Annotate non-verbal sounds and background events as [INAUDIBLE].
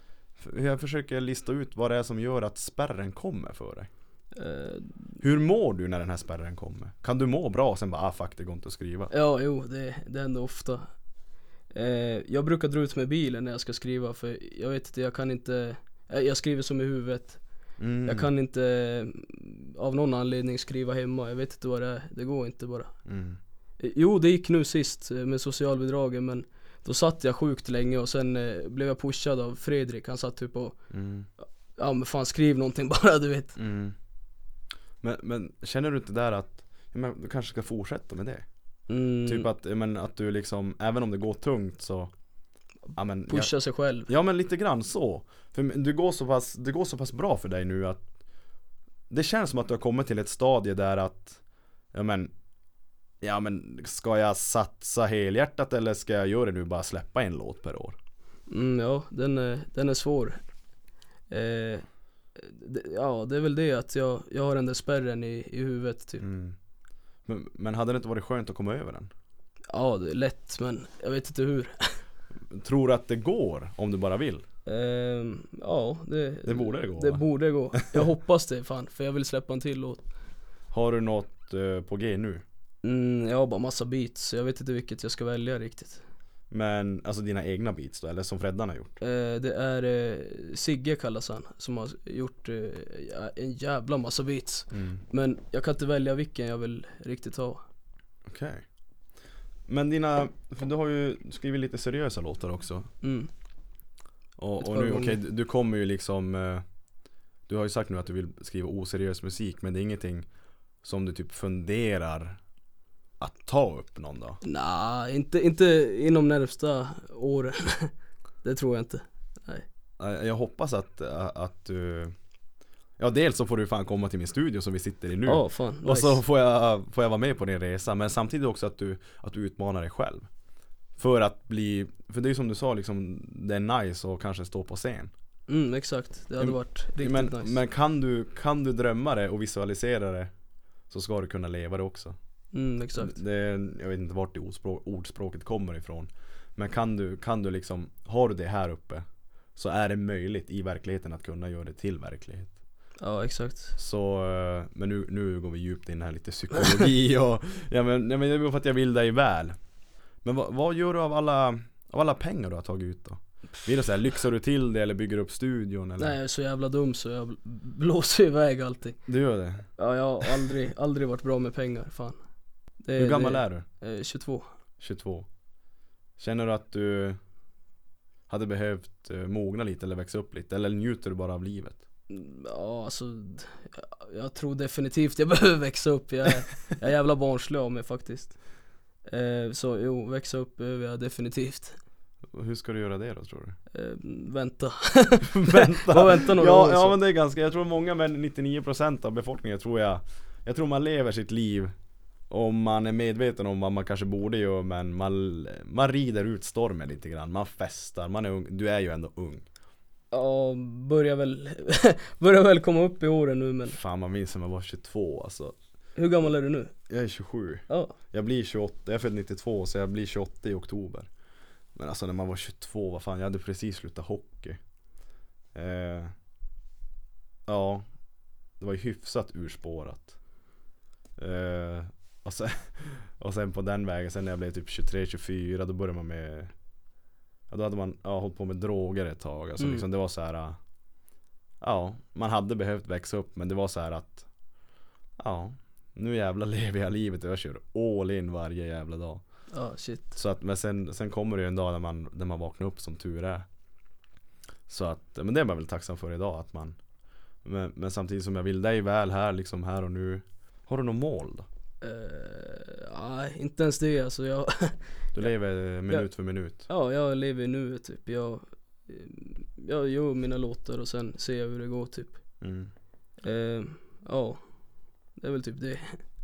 för jag försöker lista ut vad det är som gör att spärren kommer för dig. Eh, Hur mår du när den här spärren kommer? Kan du må bra och sen bara ah fuck det går inte att skriva? Ja jo det, det händer ofta eh, Jag brukar dra ut med bilen när jag ska skriva för jag vet inte jag kan inte eh, Jag skriver som i huvudet Mm. Jag kan inte eh, av någon anledning skriva hemma Jag vet inte vad det är, det går inte bara Mm. Eh, Jo det gick nu sist eh, med socialbidragen men Då satt jag sjukt länge och sen eh, blev jag pushad av Fredrik Han satt typ och Mm. Ja men fan skriv någonting [LAUGHS] bara du vet Mm. Men, men känner du inte där att ja, men, du kanske ska fortsätta med det? mm, Typ att, ja, men, att du liksom, även om det går tungt så ja, men, jag- Pusha sig själv Ja men lite grann så. För det går så pass, det går så pass bra för dig nu att Det känns som att du har kommit till ett stadie där att Ja men Ja men ska jag satsa helhjärtat eller ska jag göra det nu bara släppa en låt per år? Mm, ja, den är, den är svår. Eh, det, ja, det är väl det att jag, jag har den där spärren i, i huvudet typ. Mm. Men, men hade det inte varit skönt att komma över den? Ja, det är lätt men jag vet inte hur. Tror du att det går om du bara vill? Eh, ja, det, Det borde det gå, Det va? [LAUGHS] borde gå. Jag hoppas det fan, för jag vill släppa en till låt. Har du något eh, på G nu? Mm, jag har bara massa beats, så jag vet inte vilket jag ska välja riktigt. Men alltså dina egna beats då, eller som Freddan har gjort? Eh, det är eh, Sigge kallas han, som har gjort eh, ja, en jävla massa beats. Mm. Men jag kan inte välja vilken jag vill riktigt ha. Okej Men dina, för du har ju skrivit lite seriösa låtar också Mm. Ett Och, och par nu, okej gånger. du du kommer ju liksom eh, Du har ju sagt nu att du vill skriva oseriös musik men det är ingenting som du typ funderar att ta upp någon dag? Nej, inte, inte inom närmsta åren. [LAUGHS] det tror jag Mm. inte. Eh, Jag hoppas att, att, du Ja dels så får du fan komma till min studio som vi sitter i nu Ja, fan. Nice. Och så får jag, får jag vara med på din resa men samtidigt också att du, att du utmanar dig själv För att bli, för det är ju som du sa liksom Det är nice att kanske stå på scen Mm, exakt. Det hade Men- varit riktigt men, nice. men kan du, kan du drömma det och visualisera det så ska du kunna leva det också. Mm, exakt. Det, jag vet inte vart det ordspråk, ordspråket kommer ifrån. Men kan du, kan du liksom, har du det här uppe så är det möjligt i verkligheten att kunna göra det till verklighet. Ja, exakt. Så, eh, men nu, nu går vi djupt in här lite psykologi och ja men, ja, men det är bara för att jag vill dig väl. Men vad, vad gör du av alla, av alla pengar du har tagit ut då? Blir det så här, lyxar du till det eller bygger upp studion eller? Nej, jag är så jävla dum så jag bl- [LAUGHS] blåser iväg allting. Du gör det? Ja, jag har [LAUGHS] aldrig, aldrig varit bra med pengar, fan. Det, Hur gammal är du? du? Eh, 22. 22 Känner du att du hade behövt eh, mogna lite eller växa upp lite eller njuter du bara av livet? Mm, Ja, alltså. d- jag- Jag tror definitivt jag [LAUGHS] behöver växa upp. Jag är, jag är jävla barnslig av mig faktiskt. Eh, så jo, växa upp behöver jag definitivt. Och Hur ska du göra det då tror du? Eh, vänta. [LAUGHS] vänta! Får vänta några ja, år ja så. men det är ganska, jag tror många men 99% av befolkningen tror jag Jag tror man lever sitt liv om man är medveten om vad man kanske borde göra men man, man rider ut stormen lite grann, man festar, man är ung, du är ju ändå ung Ja, [LAUGHS] börjar väl, börjar väl komma upp i åren nu men Fan man minns när man var 22 alltså Hur gammal är du nu? Jag är 27 Ja, Jag blir 28, jag är född 92 så jag blir 28 i oktober Men alltså när man var 22, vad fan jag hade precis slutat hockey eh, Ja Det var ju hyfsat urspårat eh, och, sen, [LAUGHS] och sen på den vägen, sen när jag blev typ 23-24 då började man med ja, Då hade man ja, hållit på med droger ett tag, alltså Mm. liksom det var så här. Ja, man hade behövt växa upp men det var så här att Ja, nu jävla [LAUGHS] lever jag livet och jag kör all in varje jävla dag. ja shit. Så att, men sen, sen kommer det ju en dag när man, när man vaknar upp som tur är. Så att, men det är man väl tacksam för idag att man Men, men samtidigt som jag vill dig väl här liksom här och nu Har du något mål då? Eh, nej, inte ens det alltså. Jag, [LAUGHS] Du lever eh, minut för minut. ja, jag lever i nuet typ. Jag, eh, jag gör mina låtar och sen ser jag hur det går typ. Mm. Eh, ja, det är väl typ det.